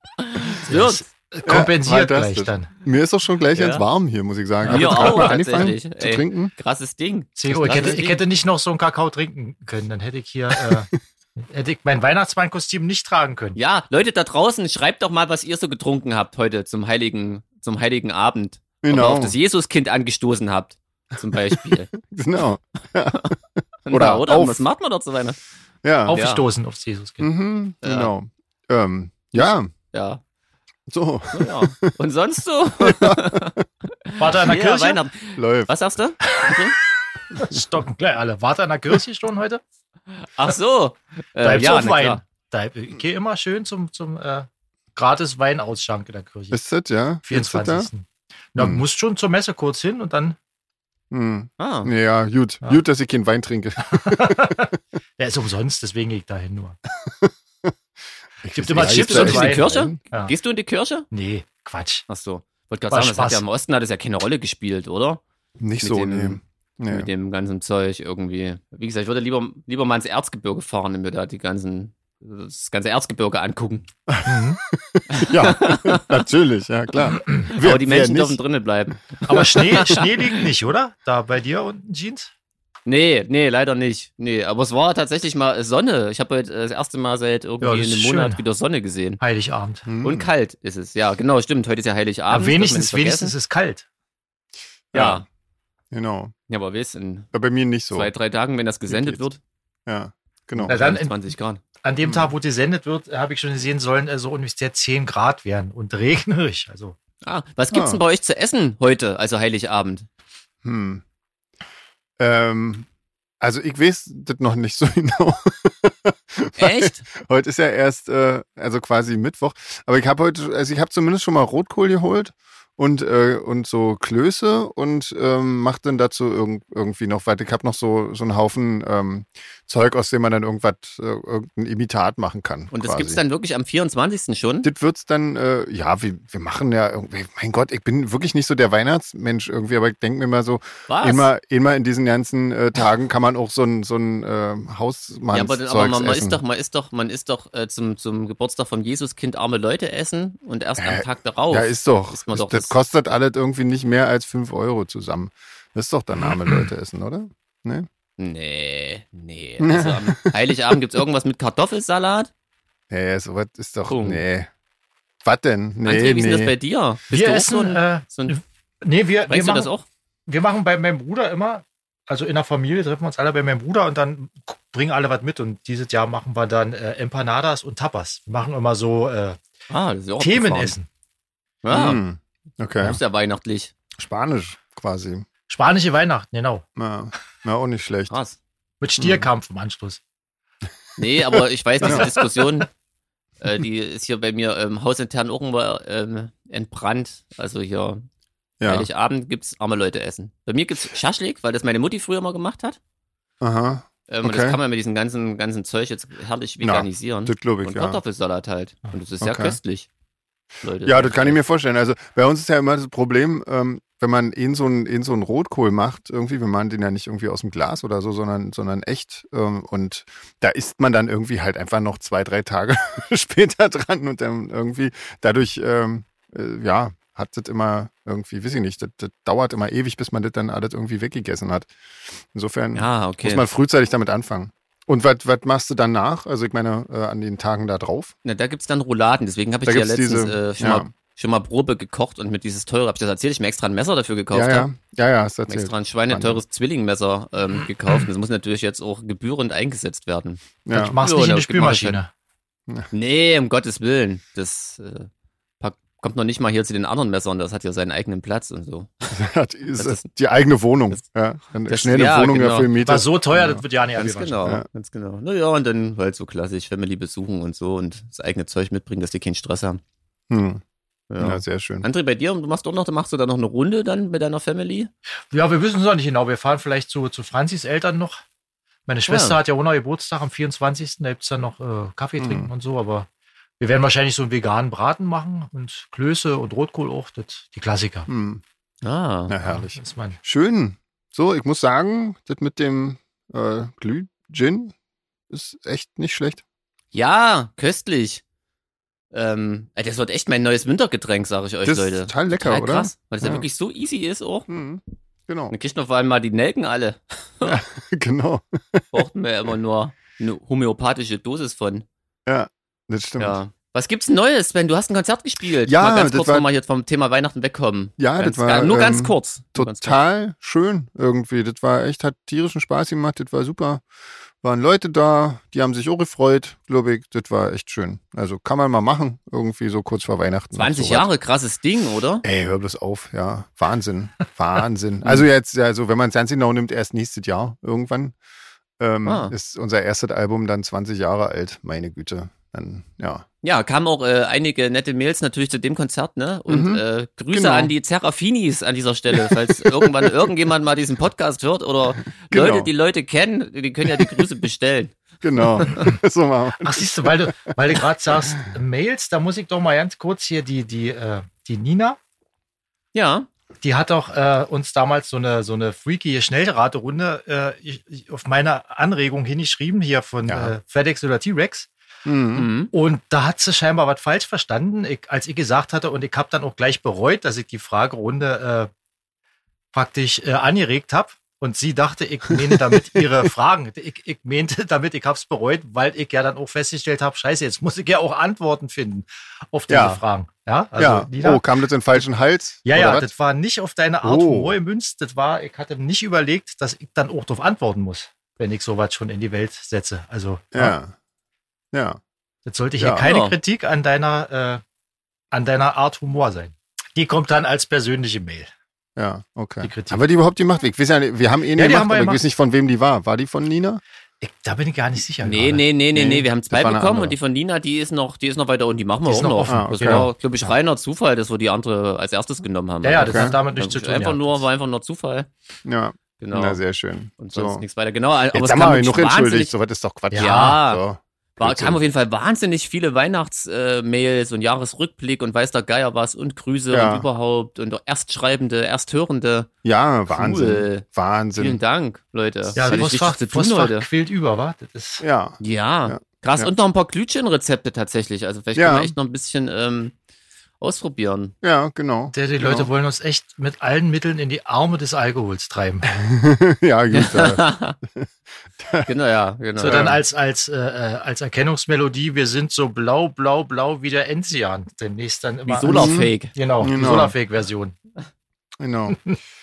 es wird. Äh, Kompensiert Ja, gleich fantastisch. dann. Mir ist doch schon gleich Ja. ganz warm hier, muss ich sagen. Mir jetzt gerade auch mal angefangen tatsächlich, zu ey. trinken. Krasses Ding. Zehn Uhr. Ich hätte, Krasses ich Ding. hätte nicht noch so einen Kakao trinken können. Dann hätte ich hier äh, hätte ich mein Weihnachtsmannkostüm nicht tragen können. Ja, Leute da draußen, schreibt doch mal, was ihr so getrunken habt heute zum heiligen, zum heiligen Abend. Ob ihr Genau. auf das Jesuskind angestoßen habt, zum Beispiel. Genau. Oder Na, oder? auf. Was macht man doch zu Weihnachten? Ja. Aufgestoßen aufs Jesuskind. Mhm, Ja. Genau. Ähm, ja, Ja, so. naja. Und sonst so? Warte an der Ja, Kirche? Weihnachten. Läuft. Was sagst du? Bitte? Stocken gleich alle. Warte an der Kirche schon heute? Ach so. Äh, Bleibst auf na Wein. klar. Bleib, ich gehe immer schön zum, zum äh, gratis Weinausschank in der Kirche. Ist das, ja? Ist das da? 24. Na, Hm. musst schon zur Messe kurz hin und dann. Hm. Ah. Ja, gut. Ja. Gut, dass ich keinen Wein trinke. Der ist umsonst, deswegen gehe ich dahin nur. Ich Gibt weiß immer nicht, Chips vielleicht- in und die Wein. ne? Kirche? Ja. Gehst du in die Kirche? Nee, Quatsch. Ach so. Wollte gerade War sagen, das hat Spaß. ja im Osten hat es ja keine Rolle gespielt, oder? Nicht Mit so, nee. dem- nee. Mit dem ganzen Zeug irgendwie. Wie gesagt, ich würde lieber, lieber mal ins Erzgebirge fahren und mir da die ganzen, das ganze Erzgebirge angucken. Mhm. Ja, natürlich, ja, klar. Wer- Aber die wer Menschen nicht? dürfen drinnen bleiben. Aber Schnee, Schnee liegt nicht, oder? Da bei dir unten Jeans? Nee, nee, leider nicht. Nee, aber es war tatsächlich mal Sonne. Ich habe heute äh, das erste Mal seit Ja, irgendwie das einem ist Monat schön. wieder Sonne gesehen. Heiligabend. Hm. Und kalt ist es. Ja, genau, stimmt. Heute ist ja Heiligabend. Aber wenigstens, darf man nicht wenigstens ist vergessen. es kalt. Ja. Genau. ja, aber wir in Aber Bei mir nicht so. zwei, drei Tagen, wenn das gesendet geht's. wird, Ja, genau. Na dann, in- 20 Grad. An dem Hm. Tag, wo gesendet wird, habe ich schon gesehen, sollen äh, so ungefähr 10 Grad werden und regnerisch. Also Ah, was gibt's Ah. denn bei euch zu essen heute, also Heiligabend? Hm. Ähm, also ich weiß das noch nicht so genau. Echt? Heute ist ja erst, äh, also quasi Mittwoch. Aber ich habe heute, also ich habe zumindest schon mal Rotkohl geholt und, äh, und so Klöße und ähm, mache dann dazu irgend, irgendwie noch weiter. Ich habe noch so, so einen Haufen ähm, Zeug, aus dem man dann irgendwas, äh, irgendein Imitat machen kann. Und das quasi. gibt's dann wirklich am 24. schon? Das wird's dann, äh, ja, wir, wir machen ja irgendwie, mein Gott, ich bin wirklich nicht so der Weihnachtsmensch irgendwie, aber ich denke mir mal so, Was? immer, immer in diesen ganzen äh, Tagen kann man auch so ein, so ein ähm, Hausmann. ja, aber, dann- aber man, man ist doch, man ist doch, man ist doch äh, zum, zum Geburtstag vom Jesuskind arme Leute essen und erst am Äh, Tag darauf. Ja, ist doch. Oh, Ist man doch das, das- kostet alles irgendwie nicht mehr als 5 Euro zusammen. Das ist doch der Name Leute essen, oder? Nee, nee. Also am Heiligabend gibt's irgendwas mit Kartoffelsalat? Nee, sowas ist doch. Punkt. Nee. Was denn? Nee, André, wie ist denn das nee. bei dir? Bist wir du auch essen, so ein, äh, so ein nee, wir, wir weißt du machen das auch? wir machen bei meinem Bruder immer, also in der Familie treffen wir uns alle bei meinem Bruder und dann k- bringen alle was mit. Und dieses Jahr machen wir dann äh, Empanadas und Tapas. Wir machen immer so äh, Ah, das ist ja auch abgefahren. Themenessen. Ja, Hm. Okay. das ist Ah. ja weihnachtlich. Spanisch quasi. Spanische Weihnachten, genau. Na, na auch nicht schlecht. Krass. Mit Hm. Stierkampf im Anschluss. Nee, aber ich weiß, diese Ja. Diskussion, äh, die ist hier bei mir ähm, hausintern irgendwo ähm, entbrannt. Also hier Ja. Heiligabend gibt's arme Leute essen. Bei mir gibt's Schaschlik, weil das meine Mutti früher mal gemacht hat. Aha. Ähm, Und Okay. das kann man mit diesem ganzen, ganzen Zeug jetzt herrlich Na, veganisieren. Das glaube ich, und ja. Kartoffelsalat halt. Und das ist ja Okay. köstlich. Leute. Ja, das kann ich mir vorstellen. Also bei uns ist ja immer das Problem, ähm, wenn man in so einen in so einen Rotkohl macht, irgendwie, wir machen den ja nicht irgendwie aus dem Glas oder so, sondern, sondern echt. Ähm, und da isst man dann irgendwie halt einfach noch zwei, drei Tage später dran und dann irgendwie dadurch, ähm, äh, ja, hat das immer irgendwie, weiß ich nicht, das, das dauert immer ewig, bis man das dann alles irgendwie weggegessen hat. Insofern Ja, okay. muss man frühzeitig damit anfangen. Und was was machst du danach? Also ich meine, äh, an den Tagen da drauf? Na, da gibt's dann Rouladen. Deswegen habe ich Da dir ja gibt's letztens diese- äh, schon, ja. mal, schon mal Probe gekocht und mit dieses teure, hab ich das erzählt, ich mir extra ein Messer dafür gekauft Ja, habe. ja, ja, ja, hast du Ein erzählt. extra ein schweineteures Zwillingmesser ähm, gekauft. Das muss natürlich jetzt auch gebührend eingesetzt werden. Ja. Ich mach's Ja, nicht na, in die das geht mal Spülmaschine. Nee, um Gottes Willen. Das äh, pack- kommt noch nicht mal hier zu den anderen Messern. Das hat ja seinen eigenen Platz und so. hat, ist, Das ist- die eigene Wohnung. das- ja, eine das- schnelle ja, Wohnung genau. dafür Miete. War so teuer, Ja. das wird ja nicht ganz abgewaschen. genau, Ja. ganz genau. Naja, und dann halt so klassisch Family besuchen und so und das eigene Zeug mitbringen, dass die keinen Stress haben. Hm. Ja. Ja. sehr schön. André, bei dir, du machst auch noch, du machst du da noch eine Runde dann mit deiner Family? Ja, wir wissen es noch nicht genau. Wir fahren vielleicht zu, zu Franzis Eltern noch. Meine Schwester Ja. hat ja auch noch Geburtstag am 24. Da gibt's dann noch äh, Kaffee Mhm. trinken und so, aber wir werden wahrscheinlich so einen veganen Braten machen und Klöße und Rotkohl auch, das, die Klassiker. Hm. Ah. Na, herrlich. Ist man. Schön. So, ich muss sagen, das mit dem äh, Glühgin ist echt nicht schlecht. Ja, köstlich. Ähm, ey, das wird echt mein neues Wintergetränk, sage ich euch, Das ist Leute. total lecker, Total oder? krass, weil es ja. Ja. wirklich so easy ist auch. Hm. Genau, Dann kriegt man vor allem mal die Nelken alle. genau. Braucht man ja immer nur eine homöopathische Dosis von. Das stimmt. Ja. Was gibt's Neues, Sven? Du hast ein Konzert gespielt. Ja, mal ganz das kurz war- nochmal hier vom Thema Weihnachten wegkommen. Ja, ganz, das war, gar- nur ganz ähm, kurz. Nur ganz kurz. Total schön irgendwie. Das war echt, hat tierischen Spaß gemacht. Das war super. Waren Leute da, die haben sich auch gefreut, glaube ich. Das war echt schön. Also kann man mal machen, irgendwie so kurz vor Weihnachten. 20 So was. Jahre, krasses Ding, oder? Ey, hör bloß auf, ja. Wahnsinn. Wahnsinn. also jetzt, also wenn man es ganz genau nimmt, erst nächstes Jahr irgendwann ähm, Ah. ist unser erstes Album dann 20 Jahre alt. Meine Güte. Dann, ja. Ja, kamen auch äh, einige nette Mails natürlich zu dem Konzert, ne? Und Mhm. äh, Grüße Genau. an die Zerafinis an dieser Stelle, falls irgendwann irgendjemand mal diesen Podcast hört oder Genau. Leute, die Leute kennen, die können ja die Grüße bestellen. Genau. so machen wir. Ach, siehst du, weil du, weil du gerade sagst, Mails, da muss ich doch mal ganz kurz hier die, die, äh, die Nina, Ja, die hat auch äh, uns damals so eine, so eine freaky Schnellraterunde äh, ich- ich- auf meine Anregung hingeschrieben, hier von Ja. äh, FedEx oder T-Rex. Mhm. mhm. Und da hat sie scheinbar was falsch verstanden, ich, als ich gesagt hatte. Und ich habe dann auch gleich bereut, dass ich die Fragerunde äh, praktisch äh, angeregt habe. Und sie dachte, ich meine damit ihre Fragen. Ich, ich meinte damit, ich habe es bereut, weil ich ja dann auch festgestellt habe, scheiße, jetzt muss ich ja auch Antworten finden auf diese Ja. Fragen. Ja, also, ja. Nina? oh, kam das in den falschen Hals? Ja, Oder ja, was? das war nicht auf deine Art Oh. von Moe Münst. Das war, ich hatte nicht überlegt, dass ich dann auch darauf antworten muss, wenn ich sowas schon in die Welt setze. Also, Ja. Ja. das sollte hier Ja. keine Ja. Kritik an deiner, äh, an deiner Art Humor sein. Die kommt dann als persönliche Mail. Ja, okay. Die Kritik. Haben wir die überhaupt gemacht? Ich weiß ja, nicht, wir haben eh eine Ja, die gemacht, haben wir aber ich gemacht. weiß nicht, von wem die war. War die von Nina? Ich, da bin ich gar nicht sicher. Nee, gerade. nee, nee, nee, nee, wir haben das zwei war eine bekommen andere. und die von Nina, die ist noch, die ist noch weiter unten, die machen wir Die ist auch noch noch. offen. genau. Ah, Das okay. war, glaube ich, reiner Zufall, dass wir die andere als erstes genommen haben. Ja, ja, Also, das Okay. hat damit nichts zu das tun. Einfach ja. nur, war einfach nur Zufall. Ja, Genau. na sehr schön. und sonst so. nichts weiter. Genau, aber Jetzt es haben kam wir wirklich genug entschuldigt, wahnsinnig- so was ist doch Quatsch. Ja. So. War, Blödsinn. kam auf jeden Fall wahnsinnig viele Weihnachts-Mails und Jahresrückblick und weiß der Geier was und Grüße Ja. und überhaupt und auch Erstschreibende, Ersthörende. ja, Wahnsinn. Cool. Wahnsinn. Vielen Dank, Leute. Ja, Hatte ich Postfach, nichts zu tun Postfach heute. quillt über, wa? Das ist, Ja, Ja, Ja. krass. Ja. Und noch ein paar Glühwein-Rezepte tatsächlich. Also vielleicht Ja. können wir echt noch ein bisschen ähm, ausprobieren. ja, genau. der, die genau. Leute wollen uns echt mit allen Mitteln in die Arme des Alkohols treiben. ja, gut. äh, Genau, ja, genau. So dann als, als, äh, äh, als Erkennungsmelodie, wir sind so blau, blau, blau wie der Enzian. Demnächst dann Wie immer. Solarfake. Genau, die Genau. Solarfake-Version. genau.